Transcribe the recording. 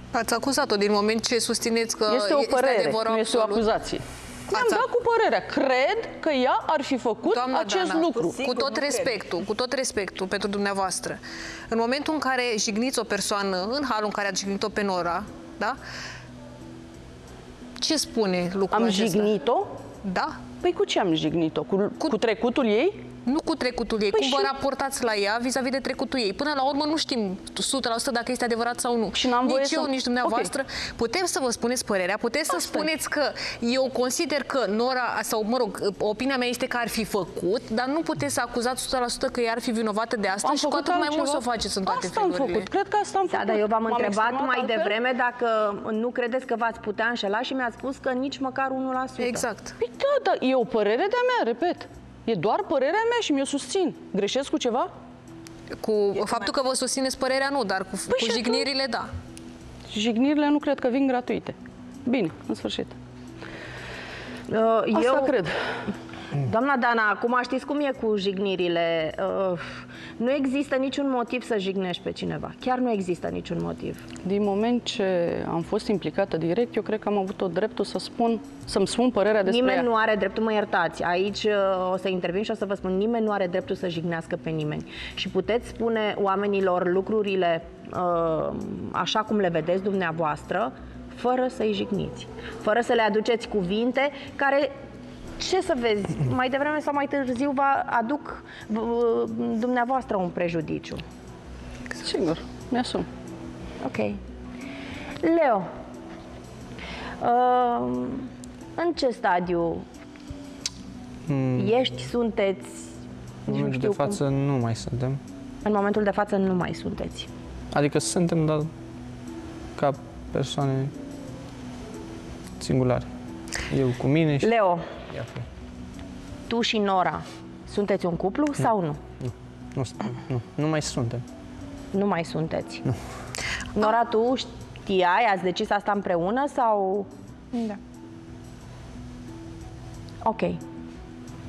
Ați acuzat-o din moment ce susțineți că este o părere, este nu este o acuzație. Mi-am dat cu părerea. Cred că ea ar fi făcut Doamna acest Dana, lucru. Sigur, cu tot respectul, cred. cu tot respectul pentru dumneavoastră. În momentul în care jigniți o persoană, în halul în care ați jignit-o pe Nora, da? Ce spune lucrul Am acesta? jignit-o? Da. Păi cu ce am jignit-o? Cu, cu... cu trecutul ei? Nu cu trecutul ei, păi cum și... vă raportați la ea vis-a-vis de trecutul ei. Până la urmă nu știm 100% dacă este adevărat sau nu. Și n-am nici voie eu, să... nici dumneavoastră. Okay. Putem să vă spuneți părerea, puteți Asta să spuneți că eu consider că Nora, sau mă rog, opinia mea este că ar fi făcut, dar nu puteți să acuzați 100% că ea ar fi vinovată de asta am și cu atât mai mult să o faceți în toate asta felurile. am făcut, cred că asta am da, făcut. dar eu v-am întrebat mai altfel? devreme dacă nu credeți că v-ați putea înșela și mi-ați spus că nici măcar 1%. Exact. Păi da, da, e o părere de-a mea, repet. E doar părerea mea și mi-o susțin. Greșesc cu ceva? Cu e faptul că vă susțineți părerea nu, dar cu, păi cu jignirile da. Jignirile nu cred că vin gratuite. Bine, în sfârșit. Uh, Asta eu... cred. Doamna Dana, acum știți cum e cu jignirile. Uh, nu există niciun motiv să jignești pe cineva. Chiar nu există niciun motiv. Din moment ce am fost implicată direct, eu cred că am avut tot dreptul să spun, să-mi spun părerea despre Nimeni ea. nu are dreptul, mă iertați. Aici uh, o să intervin și o să vă spun, nimeni nu are dreptul să jignească pe nimeni. Și puteți spune oamenilor lucrurile uh, așa cum le vedeți dumneavoastră, fără să-i jigniți, fără să le aduceți cuvinte care ce să vezi, mai devreme sau mai târziu va aduc dumneavoastră un prejudiciu. Sigur, mi-asum. Ok. Leo, uh, în ce stadiu mm. ești, sunteți? În momentul de față cum... nu mai suntem. În momentul de față nu mai sunteți. Adică suntem, dar ca persoane singulare. Eu cu mine și... Leo, tu și Nora sunteți un cuplu nu. sau nu? Nu. Nu, nu, nu mai suntem. Nu mai sunteți? Nu. Nora, tu știai, ați decis asta împreună sau... Da. Ok.